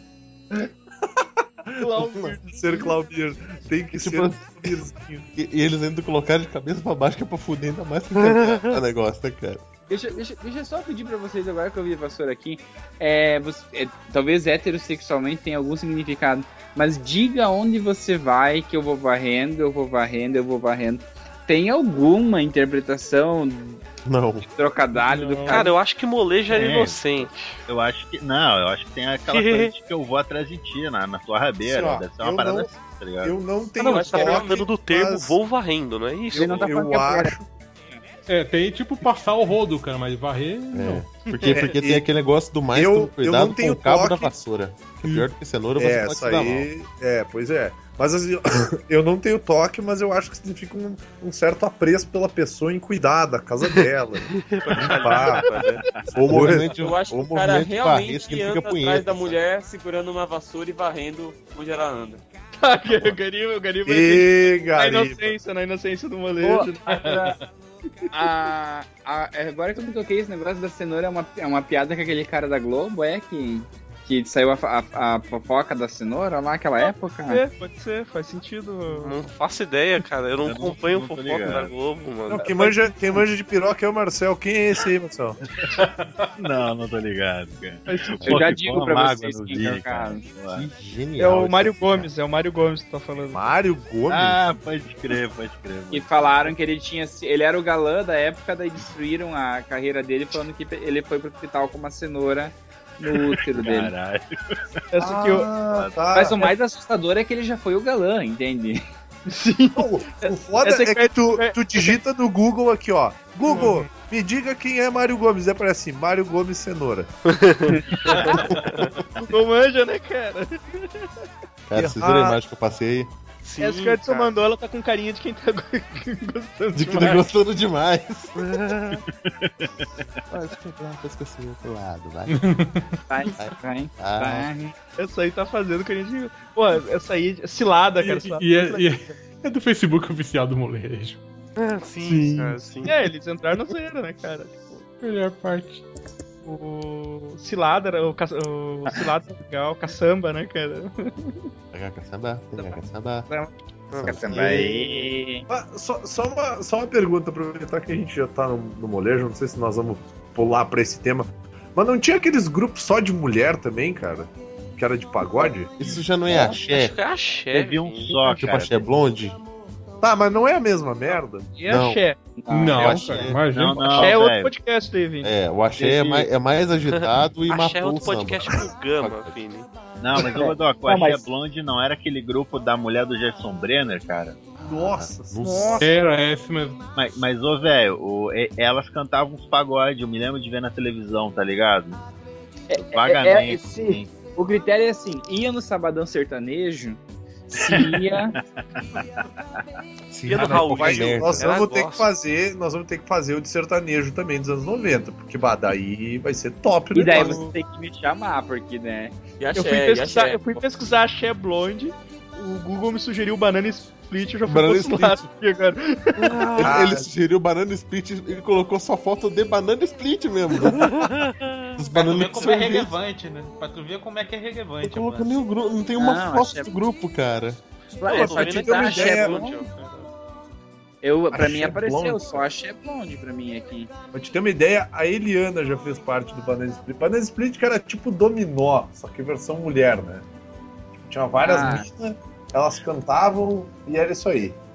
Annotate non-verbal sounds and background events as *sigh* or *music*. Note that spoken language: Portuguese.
*laughs* ser Claubir. Tem que ser Tipo- Claubirzinho. E, e eles ainda colocaram de cabeça pra baixo que é pra fuder ainda mais *laughs* o negócio, né, cara? Deixa, deixa, deixa eu só pedir pra vocês, agora que eu vi a vassoura aqui, é, você- é, talvez heterossexualmente tenha algum significado, mas diga onde você vai que eu vou varrendo, eu vou varrendo, eu vou varrendo. Tem alguma interpretação Não. trocadilho do cara? Cara, eu acho que molejo era É. inocente. Eu acho que. Não, eu acho que tem aquela *laughs* coisa de que eu vou atrás de ti na, na tua rabeira. Assim, ó, Deve ser uma eu parada não- assim, tá ligado? Eu não Ah, tenho não, mas tá falando do termo mas voo varrendo, não é isso? Ele não tá Eu é acho. É, tem tipo passar o rodo, cara, mas varrer. Não. Porque, porque tem É, aquele negócio do mais eu- cuidado não tenho com o cabo toque. da vassoura. Que pior do que cenoura, você É, pode essa aí. É, pois é. Mas assim, *coughs* eu não tenho toque, mas eu acho que significa um, um certo apreço pela pessoa em cuidar da casa dela. *laughs* limpar. Ou movimento, Eu acho que o cara realmente significa anda atrás punheta. da mulher segurando uma vassoura e varrendo onde ela anda. *laughs* o Gariba, o Gariba E, na inocência, na inocência do Pô, molejo. agora, a- a- agora que eu me toquei, esse negócio da cenoura é uma, é uma piada com aquele cara da Globo, é que, que saiu a, a, a fofoca da cenoura lá naquela época. Pode ser, pode ser, faz sentido. Não faço ideia, cara. Eu não Eu não- acompanho o não fofoca ligado. da Globo, mano. Não, quem, manja, quem manja de piroca é o Marcel. Quem é esse aí, Marcel? *laughs* Não, não tô ligado, cara. Sentido. Eu já digo pra vocês quem que é o cara. Que É genial. o Mário cara. Gomes, é o Mário Gomes que tá falando. Mário Gomes? Ah, pode crer, pode crer. E falaram que ele tinha. Ele era o galã da época, daí destruíram a carreira dele, falando que ele foi pro hospital com uma cenoura no útero dele. Caralho. Eu. Ah, tá. Mas o mais assustador é que ele já foi o galã, entende? O, o foda Essa é que tu, tu digita no Google aqui, ó. Google, me diga quem é Mário Gomes. É para assim, Mário Gomes Cenoura. *laughs* Não manja, né, cara? Cara, vocês viram a imagem que eu passei aí? Sim, Essa que o Edson cara. mandou, ela tá com carinha de quem tá *laughs* gostando De que tá gostando demais. Vai pegar um pescocinho pro lado, vai. Vai, vai, Ah, vai. Essa aí tá fazendo carinha de. Pô, essa aí é cilada, cara. E, e é, e é- é do Facebook oficial do molejo. Ah, sim, cara, sim. É, eles entraram na zoeira, né, cara? Melhor parte. O Cilada, era- o, ca... o Cilada legal, caçamba, né, cara? *laughs* pegar caçamba, pegar caçamba. Caçamba aí. Ah, só, só, uma, só uma pergunta, aproveitar que a gente já tá no, no molejo, não sei se nós vamos pular pra esse tema. Mas não tinha aqueles grupos só de mulher também, cara? Que era de pagode? Isso já não é axé? Acho que é axé. Teve um só, Tipo cara. axé blonde? Tá, mas não é a mesma merda? E Não. axé. não, eu cara, imagina. Não, não, axé é outro velho. podcast, David. É, o axé é mais, é mais agitado *laughs* e Axé é matou o outro samba. podcast com gama, Vini. Não, mas o Godoc, o Não, Axé mas- Blonde não era aquele grupo da mulher do Jefferson Brenner, cara? Nossa, Nossa. Era esse mesmo. Mas, mas ô, velho, e- elas cantavam uns pagode, eu me lembro de ver na televisão, tá ligado? Vagamente. é esse- assim. O critério é assim: ia no Sabadão Sertanejo, se ia. Sim, Ia no ah, não, Raul merda. Nós Ela vamos ter que fazer, nós vamos ter que fazer o de sertanejo também dos anos 90, porque bah, daí vai ser top o E daí você tem que me chamar, porque, né? Axé, Eu fui, pesquisar, axé. eu fui pesquisar axé blonde, o Google me sugeriu banana split, eu já fui Banana lado aqui agora. Ah, Ele, ele sugeriu banana split, ele colocou só foto de banana split mesmo. *laughs* Dos Pra tu ver como é relevante, né? Pra tu ver como é que é relevante. Mano. nem o grupo, não tem uma Não, foto achei- do grupo, cara. É, tô só te dar uma ideia, cara. Eu, pra mim apareceu blonde. só axé blonde pra mim aqui. Pra te ter uma ideia, a Eliana já fez parte do Banana Split. Banana Split que era tipo dominó, só que versão mulher, né? Tipo, tinha várias Ah. minas, elas cantavam e era isso aí.